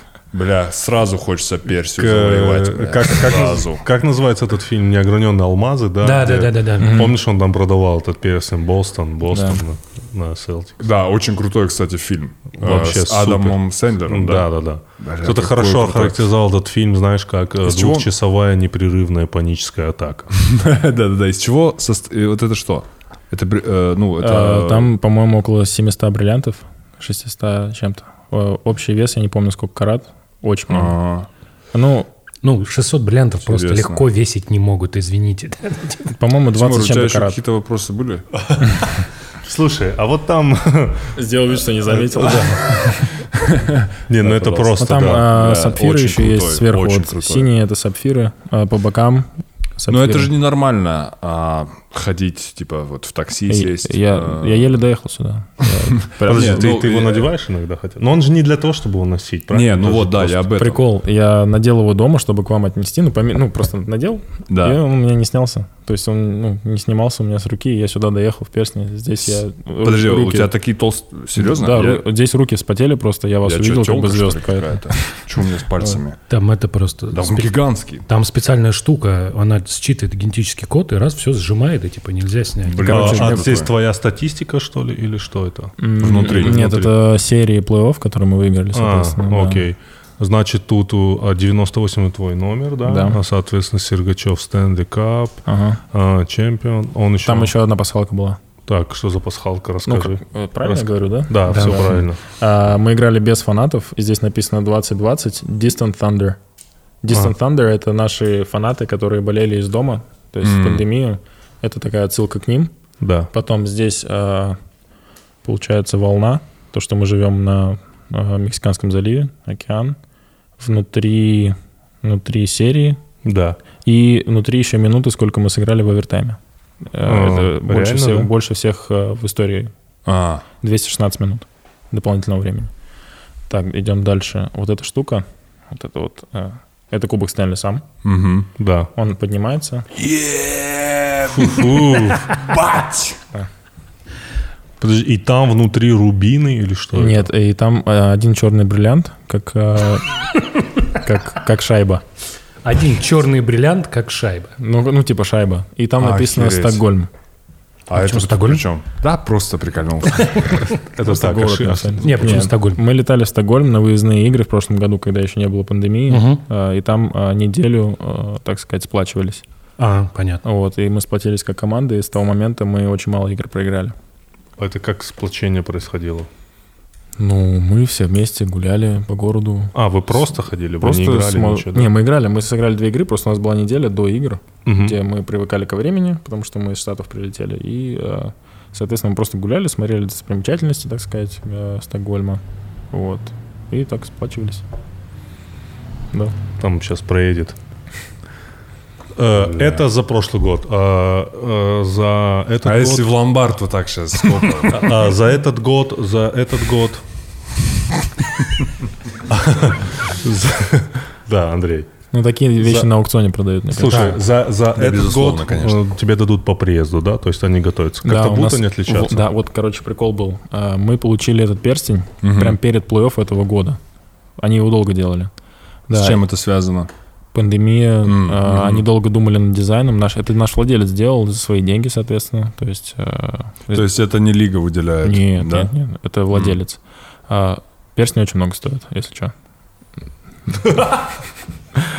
Бля, сразу хочется персию завоевать. Э, бля, Как, как, наз- сразу. как называется этот фильм «Неограненные алмазы», А, да? Да, да, где- да, да, да. Помнишь, он там продавал этот перстень Бостон, Бостон на, на Celtics? Да, очень крутой, кстати, фильм. Э, Вообще С Адамом Сэндлером, Да, Ну да. да, да. Бля, Кто-то какой хорошо крутой. охарактеризовал этот фильм, знаешь, как э, чего он- двухчасовая непрерывная паническая атака. Да, да, да. Из чего? сос- и Вот это что? Это, бр- э, ну, А, это... Там, по-моему, около 700 бриллиантов, 600 чем-то. О, Общий вес, я не помню, сколько карат. Очень много. А, Ну, ну 600 бриллиантов просто Интересно. легко весить не могут, извините. по-моему, Тимур, 20 у тебя чем-то еще карат. какие-то вопросы были? Слушай, а вот там... Сделал вид, что не заметил. Не, ну это Ну, просто, там да. а, да, сапфиры очень еще крутой, есть сверху. очень Вот крутой. Синие это сапфиры, а по бокам Ну сапфиры. это же ненормально. а, ходить, типа, вот в такси Я, сесть. я, э, я еле доехал сюда. Я прям- Подожди, Не, ты, ну, ты его э, надеваешь иногда хотя? Но он же не для того, чтобы его носить, правильно? Не, ну Это вот, же да, просто- я об этом. Прикол. Я надел его дома, чтобы к вам отнести. Ну, поме- ну просто надел, Да. и он у меня не снялся. То есть он ну, не снимался у меня с руки, и я сюда доехал в перстне. Здесь я... ру- Подожди, у руки- тебя такие толстые... Серьезно? Да, Я- ру- здесь руки вспотели просто, я вас я чё, увидел как тёлка, бы что звезд. ли, какая-то? Чё у меня с пальцами? Там это просто... Да, он спе- гигантский. Там специальная штука, она считывает генетический код и раз все сжимает, и типа нельзя снять. Блин, Короче, а, а что здесь такое? твоя статистика, что ли, или что это? Внутри. Нет, Внутри. это серии плей-офф, которые мы выиграли, А, соответственно. да. окей. Значит, тут у- а, 98 твой номер, да? Да. А, соответственно, Сергачев Стэнли Кап, Ага. а, чемпион. Он еще... Там еще одна пасхалка была. Так, что за пасхалка, Ну, расскажи. как- э, правильно Рас- я говорю, да? Да, все да. правильно. А, мы играли без фанатов, и здесь написано 2020 Distant Thunder. Distant А. Thunder — это наши фанаты, которые болели из дома, то есть в М. пандемию. Это такая отсылка к ним. Да. Потом здесь а, получается волна, то, что мы живем на а, Мексиканском заливе, океан, внутри, внутри серии, Да. и внутри еще минуты, сколько мы сыграли в овертайме. Э, О, это больше, реально, всех, да? больше всех э, в истории А, 216 минут дополнительного времени. Так, идем дальше. Вот эта штука, вот это вот, э, это кубок Стэнли сам. угу. Да. Он поднимается. Фу. Подожди, и там внутри рубины или что? это? Нет, и там э, один черный бриллиант, как, э, как, как шайба. Один черный бриллиант, как шайба. Ну, ну, типа шайба. И там написано Охереть. Стокгольм. А чё, это Стокгольм? причем? Да, просто прикольнулся. Это так, город, ошибка. на самом деле. Не, почему Нет, Стокгольм? Мы летали в Стокгольм на выездные игры в прошлом году, когда еще не было пандемии. Мгм. э, и там э, неделю, э, так сказать, сплачивались. А, понятно. Вот, и мы сплотились как команда, и с того момента мы очень мало игр проиграли. Это как сплочение происходило? Ну, мы все вместе гуляли по городу. А, вы просто ходили? Вы Просто не играли смо- ничего, да? Не, мы играли, мы сыграли две игры, просто у нас была неделя до игр, Мгм. где мы привыкали ко времени, потому что мы из Штатов прилетели, и, э, соответственно, мы просто гуляли, смотрели достопримечательности, так сказать, э, Стокгольма, вот, и так сплачивались. Да. Там сейчас проедет. Э, Бля. Это за прошлый год. А, э, за этот А год... если в ломбард вот так сейчас? сколько? А, за этот год, за этот год. За- Да, Андрей. Ну, такие вещи За- на аукционе продают, мне кажется. Слушай, за, за этот безусловно, год конечно. э, тебе дадут по приезду, да? То есть они готовятся. Да, Как-то у будут нас- они отличаться? в- Да, вот, короче, прикол был. Э, Мы получили этот перстень прям перед плей-офф этого года. Они его долго делали. Да, С чем это связано? пандемия, М, э, мгм. они долго думали над дизайном. Наш, это наш владелец сделал за свои деньги, соответственно. То есть... э, То есть это не лига выделяет? нет, да? нет, нет, это владелец. А, перстни очень много стоят, если что.